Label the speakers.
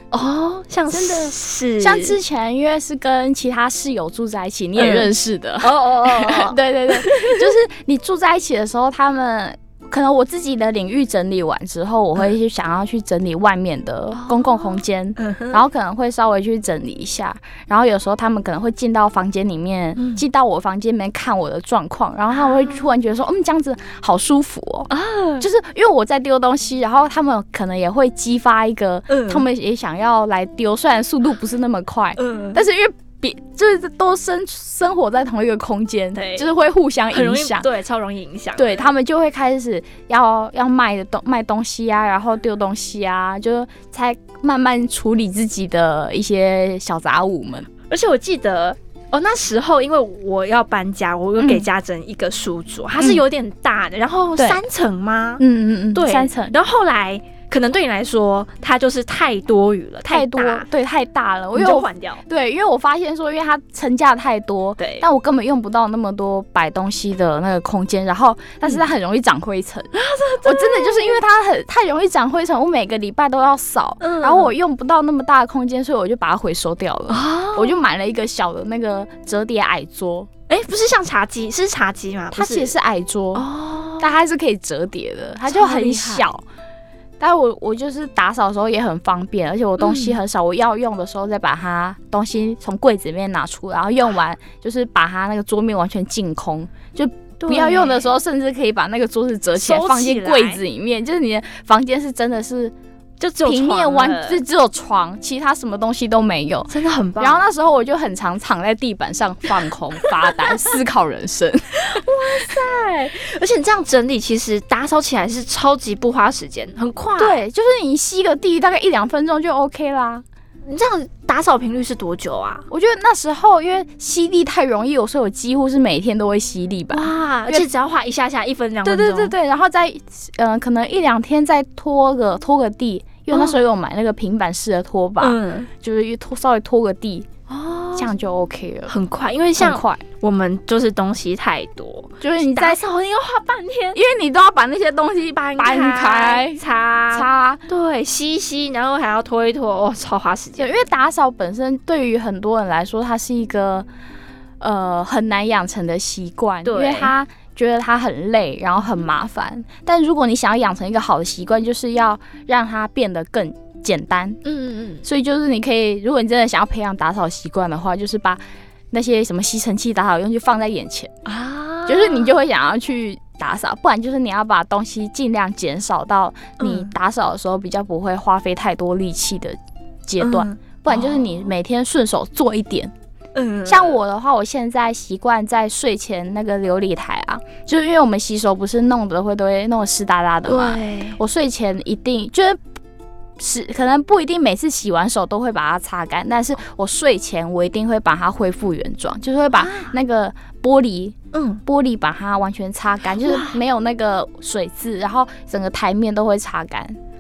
Speaker 1: 哦，像
Speaker 2: 真的
Speaker 1: 是
Speaker 2: 像之前因为是跟其他室友住在一起，你也
Speaker 1: 嗯
Speaker 2: 认识的，
Speaker 1: 哦哦哦 哦
Speaker 2: 对对对，就是你住在一起的时候，他们可能我自己的领域整理完之后，我会去想要去整理外面的公共空间，
Speaker 1: 嗯哼
Speaker 2: 然后可能会稍微去整理一下，然后有时候他们可能会进到房间里面，
Speaker 1: 嗯
Speaker 2: 进到我房间里面看我的状况，然后他们会突然觉得
Speaker 1: 啊
Speaker 2: 说，嗯，这样子好舒服哦，就是因为我在丢东西，然后他们可能也会激发一个，
Speaker 1: 嗯
Speaker 2: 他们也想要来丢，虽然速度不是那么快，
Speaker 1: 嗯
Speaker 2: 但是因为别就是都生生活在同一个空间，
Speaker 1: 对
Speaker 2: 就是会互相
Speaker 1: 很
Speaker 2: 影
Speaker 1: 容易
Speaker 2: 响。
Speaker 1: 对，超容易影响。
Speaker 2: 对他们就会开始要要卖的东卖东西啊，然后丢东西啊，就才慢慢处理自己的一些小杂物们。
Speaker 1: 而且我记得。哦，那时候因为我要搬家，我有给家珍一个书桌，它是有点大的，然后
Speaker 2: 嗯对
Speaker 1: 三层吗？
Speaker 2: 嗯嗯嗯，
Speaker 1: 对，
Speaker 2: 三层
Speaker 1: 然后后来可能对你来说，它就是太多余了，
Speaker 2: 太多
Speaker 1: 大，
Speaker 2: 对太大了，
Speaker 1: 我
Speaker 2: 因为
Speaker 1: 就
Speaker 2: 我
Speaker 1: 换掉。
Speaker 2: 对，因为我发现说，因为它层架太多，
Speaker 1: 对，
Speaker 2: 但我根本用不到那么多摆东西的那个空间，然后但是它很容易长灰 尘。我啊真的就是因为它很太容易长灰尘，我每个礼拜都要扫，
Speaker 1: 嗯
Speaker 2: 然后我用不到那么大的空间，所以我就把它回收掉了。
Speaker 1: 哦，
Speaker 2: 我就买了一个小的那个折叠矮桌，
Speaker 1: 哎，不是像茶几，是茶几吗？
Speaker 2: 它
Speaker 1: 不是
Speaker 2: 其实是矮桌，
Speaker 1: 哦，
Speaker 2: 但它是可以折叠的，它就很小。但我我就是打扫的时候也很方便，而且我东西
Speaker 1: 嗯
Speaker 2: 很少，我要用的时候再把它东西从柜子里面拿出，然后用完就是把它那个桌面完全净空，
Speaker 1: 对
Speaker 2: 不要用的时候，甚至可以把那个桌子折起来
Speaker 1: 收起来
Speaker 2: 放进柜子里面，就是你的房间是真的是就
Speaker 1: 只有
Speaker 2: 平面
Speaker 1: 床
Speaker 2: 完
Speaker 1: 了
Speaker 2: 就只有床，其他什么东西都没有。
Speaker 1: 真的很棒。
Speaker 2: 然后那时候我就很常躺在地板上放空发 呆，思考人生。
Speaker 1: 而且你这样整理，其实打扫起来是超级不花时间，很快。，
Speaker 2: 对，就是你吸个地，大概一两分钟就 OK 啦。
Speaker 1: 你这样打扫频率是多久啊？
Speaker 2: 我觉得那时候因为吸地太容易，所以我几乎是每天都会吸地吧。
Speaker 1: 哇，而
Speaker 2: 因为
Speaker 1: 且只要花一下下，一分两
Speaker 2: 对
Speaker 1: 分
Speaker 2: 对
Speaker 1: 钟。
Speaker 2: 对对，然后再嗯、呃可能一两天再拖个拖个地，因为那时候有买那个平板式的拖把，
Speaker 1: 嗯，
Speaker 2: 就是一拖稍微拖个地，
Speaker 1: 哦，
Speaker 2: 这
Speaker 1: 这样
Speaker 2: 样就 OK 了。
Speaker 1: 很快，因为
Speaker 2: 很
Speaker 1: 像
Speaker 2: 快，
Speaker 1: 我们就是东西太多，
Speaker 2: 就是你
Speaker 1: 打
Speaker 2: 在，
Speaker 1: 扫你要花半天，
Speaker 2: 因为你都要把那些东西搬开、
Speaker 1: 擦
Speaker 2: 擦。
Speaker 1: 对，吸吸，然后还要拖一拖，哦，超花时
Speaker 2: 对，
Speaker 1: 间。
Speaker 2: 因为打扫本身对于很多人来说，它是一个呃很难养成的习惯，
Speaker 1: 对
Speaker 2: 因为他觉得它很累，然后很麻烦。但如果你想要养成一个好的习惯，就是要让它变得更简单。
Speaker 1: 嗯嗯
Speaker 2: 所以就是你可以，如果你真的想要培养打扫习惯的话，就是把那些什么吸尘器、打扫用具放在眼前，
Speaker 1: 嗯啊
Speaker 2: 就是你就会想要去打扫。不然就是你要把东西尽量减少到你
Speaker 1: 嗯
Speaker 2: 打扫的时候比较不会花费太多力气的阶段。
Speaker 1: 嗯
Speaker 2: 不然就是你每天顺手做一点。
Speaker 1: 嗯
Speaker 2: 像我的话，我现在习惯在睡前那个琉璃台啊，就是因为我们洗手不是弄的会都会弄得湿哒哒的嘛。
Speaker 1: 对，
Speaker 2: 我睡前一定就是是可能不一定每次洗完手都会把它擦干，但是我睡前我一定会把它恢复原状，就是会把那个玻璃。
Speaker 1: 嗯
Speaker 2: 玻璃把它完全擦干，就是
Speaker 1: 哇
Speaker 2: 没有那个水渍，然后整个台面都会擦干，